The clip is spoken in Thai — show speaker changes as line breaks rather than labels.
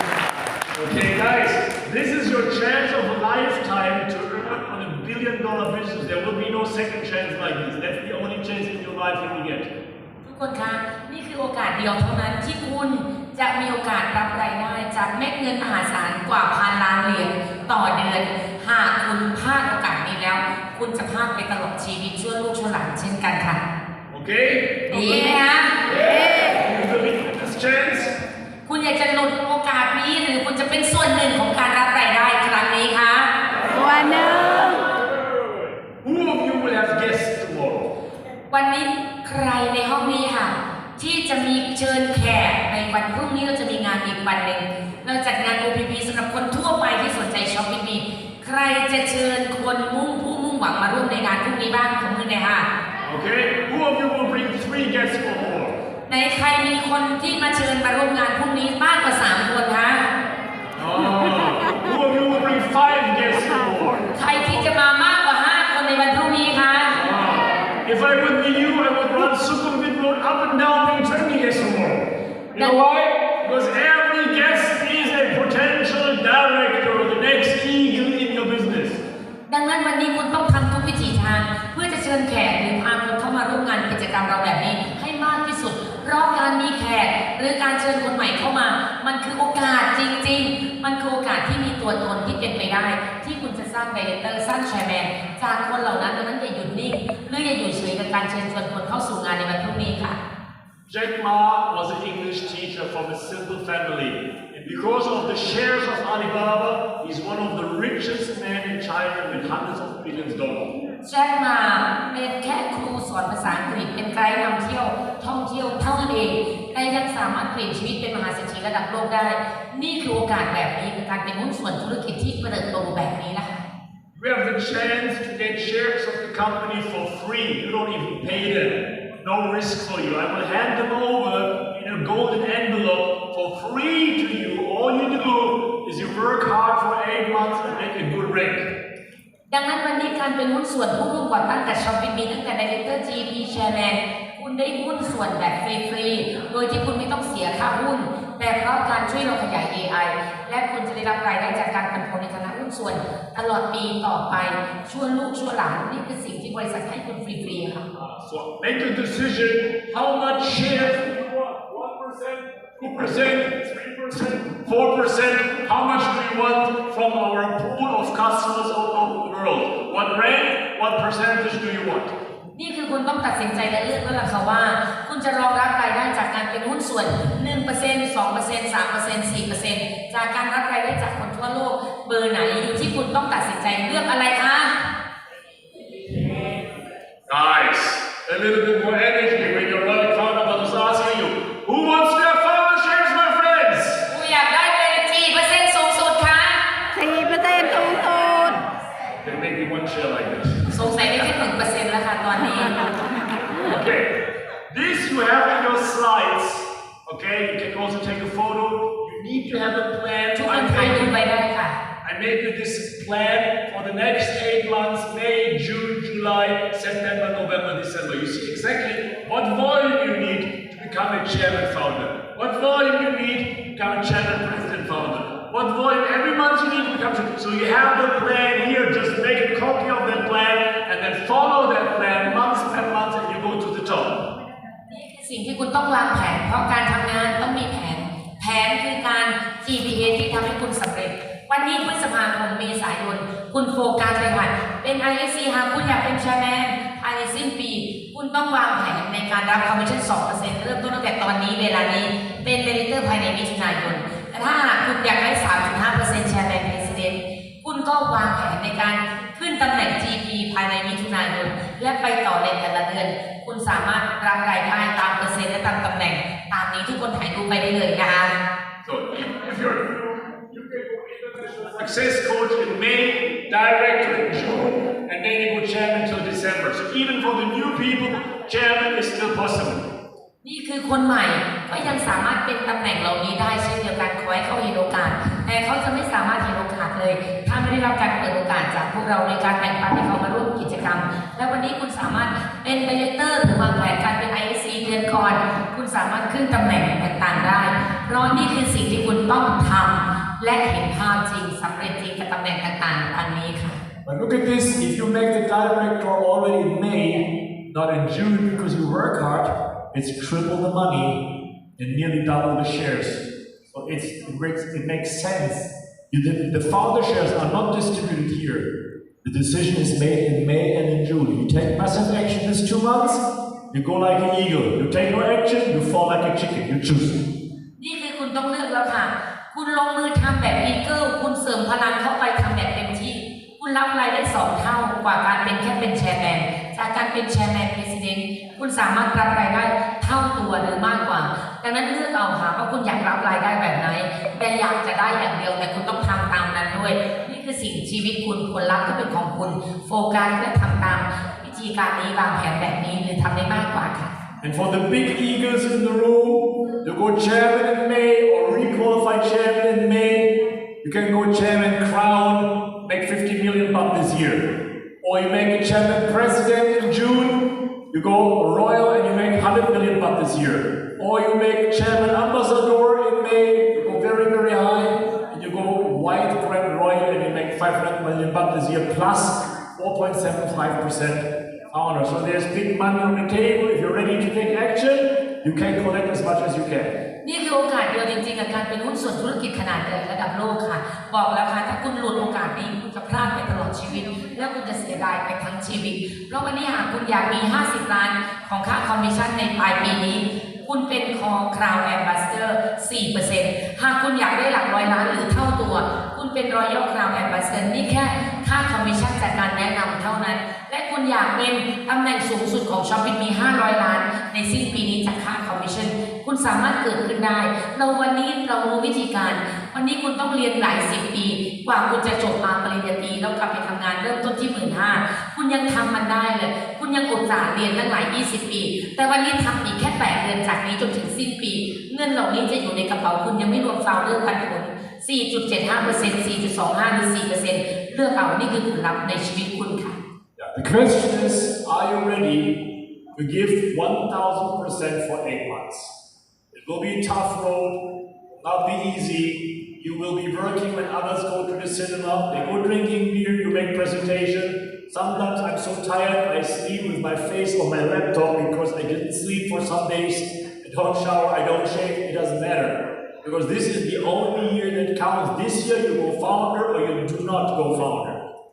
Okay, guys, this is your chance of a lifetime to earn on a billion dollar business. There will be no second chance like this. That's the only chance in your life you will get.
ทุกคนคะนี่คือโอกาสเดียวเท่านั้นที่คุณจะมีโอกาสรับรายได้จากเม็ดเงินมหาศาลกว่าพันล้านเหรียญต่อเดือน หากคุณพลาดโอกาสนี้แล้ว คุณจะพลาดไปตลอดชีวิตชั่วลูกชั่วหลานเช่นกันค่ะ
Okay?
ดีไหมคะ
You believe in this chance?
คุณอยากจะหลุดโอกาสนี้หรือคุณจะเป็นส่วนหนึ่งของการรับรายได้ครั้งนี้คะ
ตัวหนึ่ง
Who of you will have guests tomorrow?
วันนี้ใครในห้องนี้ค่ะ ที่จะมีเชิญแขกในวันพรุ่งนี้เราจะมีงานอีกวันหนึ่งเราจัดงาน OPP สำหรับคนทั่วไปที่สนใจช้อปปิ้งมีใครจะเชิญคนมุ่งผู้มุ่งหวังมาร่วมในงานพรุ่งนี้บ้างของมือหน่อยค่ะ
Okay? Who of you will bring three guests or more?
ในใครมีคนที่มาเชิญมาร่วมงานพรุ่งนี้มากกว่าสามคนคะ
Oh. Who of you will bring five guests or more?
ใครที่จะมามากกว่าห้าคนในวันพรุ่งนี้คะ
Ah. If I would be you, I would run Sukhumvit Road up and down being 20 guests or more. You know
That-
why? Because every guest is a potential director, the next eagle in your business.
ดังนั้นวันนี้คุณต้องทำทุกวิถีทาง เพื่อจะเชิญแขกหรือพาคนเข้ามาร่วมงานกิจกรรมเราแบบนี้ให้มากที่สุด เพราะการมีแขกหรือการเชิญคนใหม่เข้ามา มันคือโอกาสจริง ๆ มันคือโอกาสที่มี ตัวตนที่เป็นไปได้ ที่คุณจะสร้างไดเรคเตอร์สร้างแชร์แมนจากคนเหล่านั้นดังนั้นอย่าหยุดนิ่งหรืออย่าอยู่เฉยกับการเชิญชวนคนเข้าสู่งานในวันพรุ่งนี้ค่ะ
Jack Ma was an English teacher from a simple family. And because of the shares of Alibaba, he's one of the richest men in China with hundreds of billions of dollars.
แจ็คมาเป็นแค่ครูสอนภาษาอังกฤษเป็นไกด์นำเที่ยวท่องเที่ยวเท่านั้นเองแต่ยังสามารถเปลี่ยนชีวิตเป็นมหาเศรษฐีระดับโลกได้ นี่คือโอกาสแบบนี้คือการเป็นหุ้นส่วนธุรกิจที่เติบโตแบบนี้นะคะ
You have the chance to get shares of the company for free. You don't even pay them. No risk for you. I will hand them over in a golden envelope for free to you. All you do is you work hard for eight months and make a good rank.
ดังนั้นวันนี้การเป็นหุ้นส่วนผู้ร่วมก่อตั้งกับช้อปปี้มีตั้งแต่ในเลเตอร์ GP Chairman คุณได้หุ้นส่วนแบบฟรีๆ โดยที่คุณไม่ต้องเสียค่าหุ้น แต่เพราะการช่วยเราขยาย AI และคุณจะได้รับรายได้จากการปันผลในฐานะหุ้นส่วน ตลอดปีต่อไปชั่วลูกชั่วหลานนี่คือสิ่งที่บริษัทให้คุณฟรีๆค่ะ
So make a decision. How much share you want? One percent, two percent, three percent, four percent. How much do you want from our pool of customers all over the world? What rank? What percentage do you want?
นี่คือคุณต้องตัดสินใจและเลือกแล้วล่ะค่ะว่า คุณจะรองรับรายได้จากการเป็นหุ้นส่วน 1% 2% 3% 4%จากการรับรายได้จากคนทั่วโลก เบอร์ไหนอยู่ที่คุณต้องตัดสินใจเลือกอะไรคะ
Guys, a little bit have a plan
to
I make you this plan for the next eight months May, June, July, September, November, December. You see exactly what volume you need to become a chairman founder, what volume you need to become a chairman president founder, what volume every month you need to become. Chairman. So you have the plan here, just make a copy of that plan and then follow that plan month by month and you go to the top.
แผนคือการ GPA ที่ทำให้คุณสำเร็จ วันนี้พฤษภาคมเมษายน คุณโฟกัสเลยค่ะเป็น ISC หากคุณอยากเป็นแชร์แมนภายในสิ้นปี คุณต้องวางแผนในการรับคอมมิชชั่น 2%เริ่มต้นตั้งแต่ตอนนี้เวลานี้ เป็นเดลิเตอร์ภายในมิถุนายน แต่ถ้าหากคุณอยากได้ 3.5%แชร์แมนเพรสิดเนคุณก็วางแผนในการขึ้นตำแหน่ง GP ภายในมิถุนายน และไปต่อในแต่ละเดือน คุณสามารถรับรายได้ตามเปอร์เซ็นต์และตามตำแหน่งามนี้ทุกคนถ่ายรูปไปได้เลยนะคะ
So if, if you're you can go international success coach in May, director in June, and then you go chairman till December. So even for the new people, chairman is still possible.
นี่คือคนใหม่ก็ยังสามารถเป็นตำแหน่งเหล่านี้ได้เช่นเดียวกันขอให้เขาเห็นโอกาสแต่เขาจะไม่สามารถเห็นโอกาส เลยถ้าไม่ได้รับการเปิดโอกาสจากพวกเราในการแบ่งปันให้เขามาร่วมกิจกรรม และวันนี้คุณสามารถเป็นดีเลเตอร์หรือวางแผนการเป็น ISC เดือนก่อนคุณสามารถขึ้นตำแหน่งต่างๆได้ เพราะนี่คือสิ่งที่คุณต้องทำและเห็นภาพจริงสำเร็จจริงกับตำแหน่งต่างๆอันนี้ค่ะ
But look at this, if you make the director already in May, not in June because you work hard, it's triple the money and nearly double the shares. So it's, it, makes, it makes sense. You, the, the founder shares are not distributed here. The decision is made in May and in June. You take massive action these two months, you go like an eagle. You take no action, you fall like a chicken. You choose.
นี่คือคุณต้องเลือกแล้วค่ะ คุณลงมือทำแบบอีเกิลคุณเสริมพลังเข้าไปทำแบบเต็มที่ คุณรับรายได้สองเท่ากว่าการเป็นแค่เป็นแชร์แมนจากการเป็นแชร์แมนประธานคุณสามารถรับรายได้เท่าตัวหรือมากกว่า ดังนั้นเลือกเอาค่ะว่าคุณอยากรับรายได้แบบไหนแต่อยากจะได้อย่างเดียวแต่คุณต้องทำตามนั้นด้วย นี่คือสิ่งชีวิตคุณผลลัพธ์ก็เป็นของคุณ โฟกัสและทำตามวิธีการนี้วางแผนแบบนี้หรือทำได้มากกว่าค่ะ
And for the big eagles in the room, you go chairman in May or requalify chairman in May. You can go chairman crown, make 50 million baht this year. Or you make a chairman president in June, you go royal and you make 100 million baht this year. Or you make chairman ambassador in May, you go very, very high, and you go white grand royal and you make 500 million baht this year plus 4.75% honor. So there's big money on the table. If you're ready to take action, you can collect as much as you can.
นี่คือโอกาสเดียวจริงๆกับการเป็นหุ้นส่วนธุรกิจขนาดใหญ่ระดับโลกค่ะ บอกแล้วค่ะถ้าคุณหลุดโอกาสนี้คุณจะพลาดไปตลอดชีวิต และคุณจะเสียดายไปทั้งชีวิต เพราะวันนี้หากคุณอยากมี 50 ล้านของค่าคอมมิชชั่นในปลายปีนี้ คุณเป็นคอคราวแอมบาสเตอร์4%หากคุณอยากได้หลักร้อยล้านหรือเท่าตัว คุณเป็นรอยัลคราวแอมบาสเตอร์นี่แค่ค่าคอมมิชชั่นจากการแนะนำเท่านั้น และคุณอยากเป็นตำแหน่งสูงสุดของช้อปปิ้งมี 500 ล้าน ในสิ้นปีนี้จากค่าคอมมิชชั่น คุณสามารถเกิดขึ้นได้ เราวันนี้เรารู้วิธีการ วันนี้คุณต้องเรียนหลายสิบปี กว่าคุณจะจบมาปริญญาตรีแล้วกลับไปทำงานเริ่มต้นที่หมื่นห้า คุณยังทำมันได้เลย คุณยังอุตส่าเรียนตั้งหลาย 20 ปี แต่วันนี้ทำอีกแค่ 8 เดือนจากนี้จนถึงสิ้นปี เงินเหล่านี้จะอยู่ในกระเป๋าคุณยังไม่รวมฟาวเดอร์ปันผล 4.75% 4.25หรือ4%เลือกเอานี่คือผลลัพธ์ในชีวิตคุณค่ะ
The question is, are you ready to give 1,000% for eight months? It will be a tough road, not be easy. You will be working when others go to the cinema, they go drinking beer, you make presentation. Sometimes I'm so tired, I sleep with my face on my laptop because I didn't sleep for some days. I don't shower, I don't shave, it doesn't matter. Because this is the only year that counts. This year you go founder or you do not go founder.